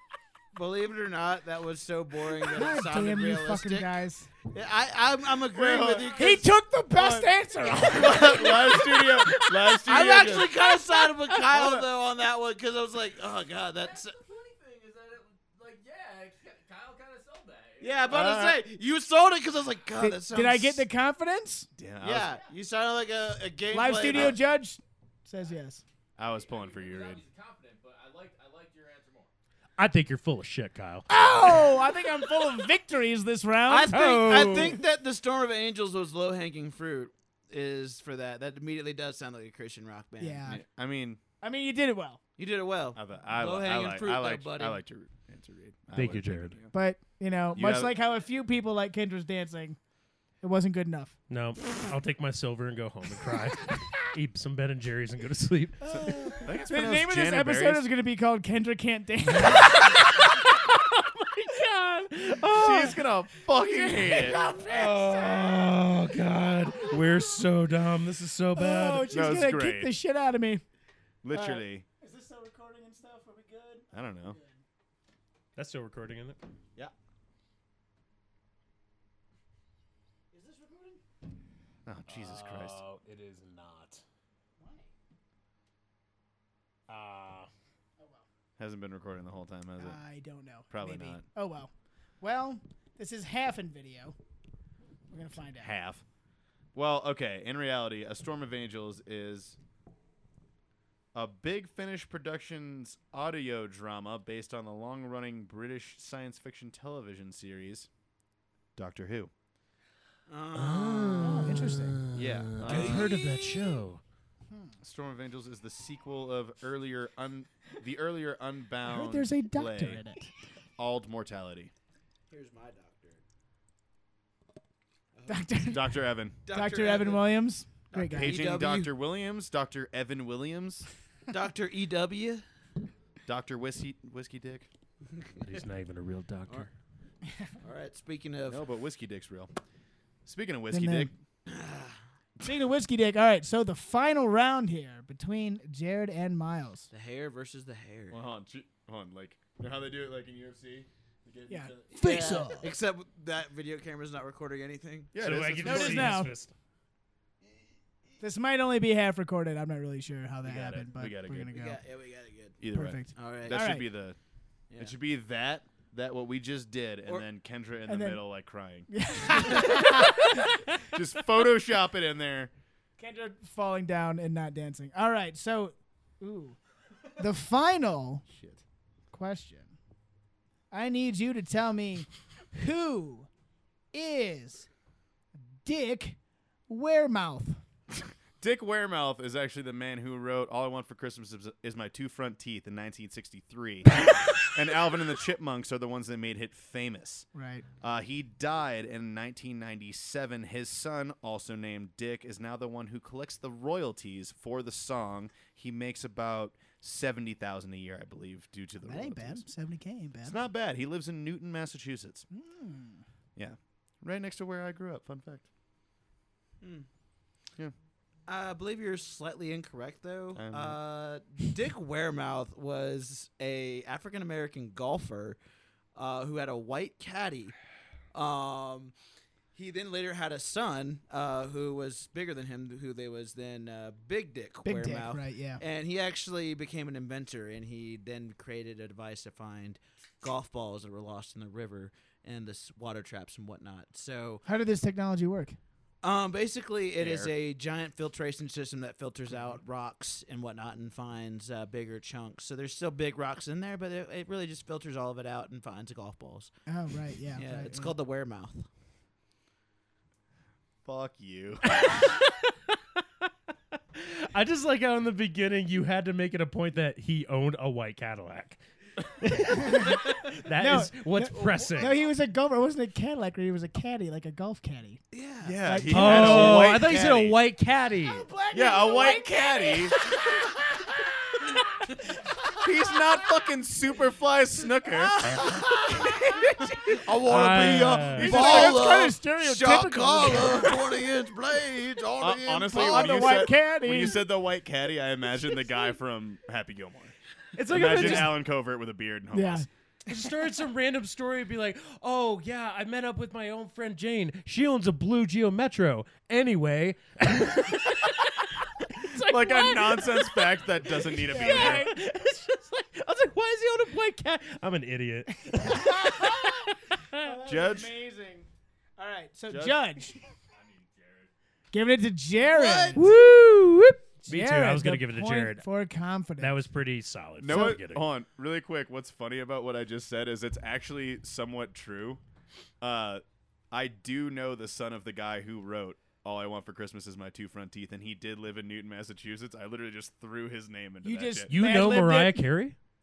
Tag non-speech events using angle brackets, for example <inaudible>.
Believe it or not, that was so boring that it God sounded damn you, realistic. fucking guys! Yeah, I, I'm, I'm agreeing with you. 'cause He took the best <laughs> answer. live studio. Live studio. I'm just- actually kind of <laughs> sided with Kyle though on that one because I was like, oh god, that's. funny thing is that it was like, yeah, Kyle kind of sold that. Yeah, I'm about Uh, to say you sold it because I was like, God, <laughs> Uh-huh. did, that sounds. did I get the confidence? Damn, I, Yeah, was, you sounded like a, a game. Live studio judge says <laughs> yes. I was pulling for you, Reed. confident, but I liked, I liked your answer more. I think you're full of shit, Kyle. Oh, I think I'm full of victories this round. I think I Oh. think that the Storm of Angels was low hanging fruit. Is for that. That immediately does sound like a Christian rock band. Yeah. I mean, I mean, you did it well. you did it well. I, th- I, li- I, Low-hanging like, fruit I, though, liked, buddy. I liked your answer, Reed. I Thank you, liked it. Jared. But you know, You much have- like how a few people like Kendra's dancing, it wasn't good enough. No, I'll take my silver and go home and cry, eat some Ben and Jerry's and go to sleep. I think it's The pronounced name of this Jana episode Berry's- is going to be called Kendra Can't <laughs> Dance. <laughs> Oh God, oh, She's gonna fucking hate it. oh, God, we're so dumb. This is so bad. oh, she's No, it's going to great. kick the shit out of me. Literally. Is this still recording and stuff? Are we good? I don't know. That's still recording, isn't it? Oh Jesus Christ! it is not. Ah, Hasn't been recording the whole time, has it? I don't know. Probably Maybe. not. Oh well. Well, this is half in video. We're gonna find out. Half. Well, okay. In reality, A Storm of Angels is a big Finnish production's audio drama based on the long running British science fiction television series Doctor Who. Oh, interesting. Yeah. I've heard of that show. Storm of Angels is the sequel of earlier un- the earlier I Unbound heard there's a doctor play, in it. Ald Mortality. Here's my doctor. Doctor Dr. Evan. Doctor Evan Williams. Great guy. Paging EW. Dr. Williams, Dr. Evan Williams, Doctor E E.W. Dr. Whiskey Whiskey Dick. He's not even a real doctor. All right, speaking of. No, but Whiskey Dick's real. Speaking of Whiskey then- Dick, Speaking of whiskey dick, all right. So the final round here between Jared and Miles. The hair versus the hair. Well, hold on, ch- hold on, like you know how they do it like in UFC. They get Yeah. each other- Face Yeah, off. Except that video camera's not recording anything. Yeah, it so is, I it's can No, it fine. is see now. his fist. This might only be half recorded. I'm not really sure how that got it. happened, but We got it are good. gonna We go. got, yeah, we got it good. Either way, Perfect. All right. that All should right. be the. Yeah. It should be that that what we just did, and Or- then Kendra in and the then- middle like <laughs> crying. <laughs> just Photoshop it in there. Kendra falling down and not dancing. All right, so, <laughs> ooh, the final Shit. question. I need you to tell me who is Dick Wearmouth. Dick Waremouth is actually the man who wrote "All I Want for Christmas Is- Is My Two Front Teeth" <laughs> in 1963, and Alvin and the Chipmunks are the ones that made it famous. Right. Uh, he died in 1997. His son, also named Dick, is now the one who collects the royalties for the song. He makes about seventy thousand a year, I believe, due to the That ain't royalties. bad. 70K ain't bad. It's not bad. He lives in Newton, Massachusetts. Hmm. Yeah, right next to where I grew up. Fun fact. I believe you're slightly incorrect though. Um, I'm- Uh, Dick Waremouth was a African American golfer uh, who had a white caddy. Um, he then later had a son uh, who was bigger than him, who they was then uh, Big Dick Big Waremouth. Dick, right, yeah. And he actually became an inventor, and he then created a device to find golf balls that were lost in the river and the s- water traps and whatnot. So How did this technology work? um, basically, it is Air. a giant filtration system that filters out rocks and whatnot and finds uh, bigger chunks. So there's still big rocks in there, but it, it really just filters all of it out and finds golf balls. Oh, right, yeah. Yeah, right, it's right. called the Wearmouth. Fuck you. I just like how in the beginning you had to make it a point that he owned a white Cadillac. That is No, what's pressing. No, he was a golfer. It wasn't a Cadillac, he was a caddy, like a golf caddy. Yeah. Yeah, he oh, had a white I thought he said a caddy. white caddy. Yeah, a white caddy. <laughs> He's not fucking Superfly Snooker. I Ah. Uh, He's He's just like, "That's kinda twenty inch blades. Uh, <laughs> honestly, when you, said, when you said the white caddy, I imagined the guy from Happy Gilmore. It's like if it Imagine <laughs> just Alan Covert with a beard and Yeah. homeless. started some random story and be like, oh, yeah, I met up with my own friend Jane. She owns a blue Geo Metro. <laughs> Anyway, it's like, Like what? a nonsense fact that doesn't need to be in there. <laughs> it's just like, I was like, why is he on a white cat? I'm an idiot. Judge, Amazing. All right, so Judge. Judge? <laughs> Giving it to Jared. Woo! Whoop. Me too. I Jared, was going the to give it to point Jared. For confidence. That was pretty solid. No, from the what, beginning. hold on, really quick. What's funny about what I just said is it's actually somewhat true. Uh, I do know the son of the guy who wrote "All I Want for Christmas Is My Two Front Teeth," and he did live in Newton, Massachusetts. I literally just threw his name into You that just- <laughs> shit. You Mad know Lib did- Mariah Carey?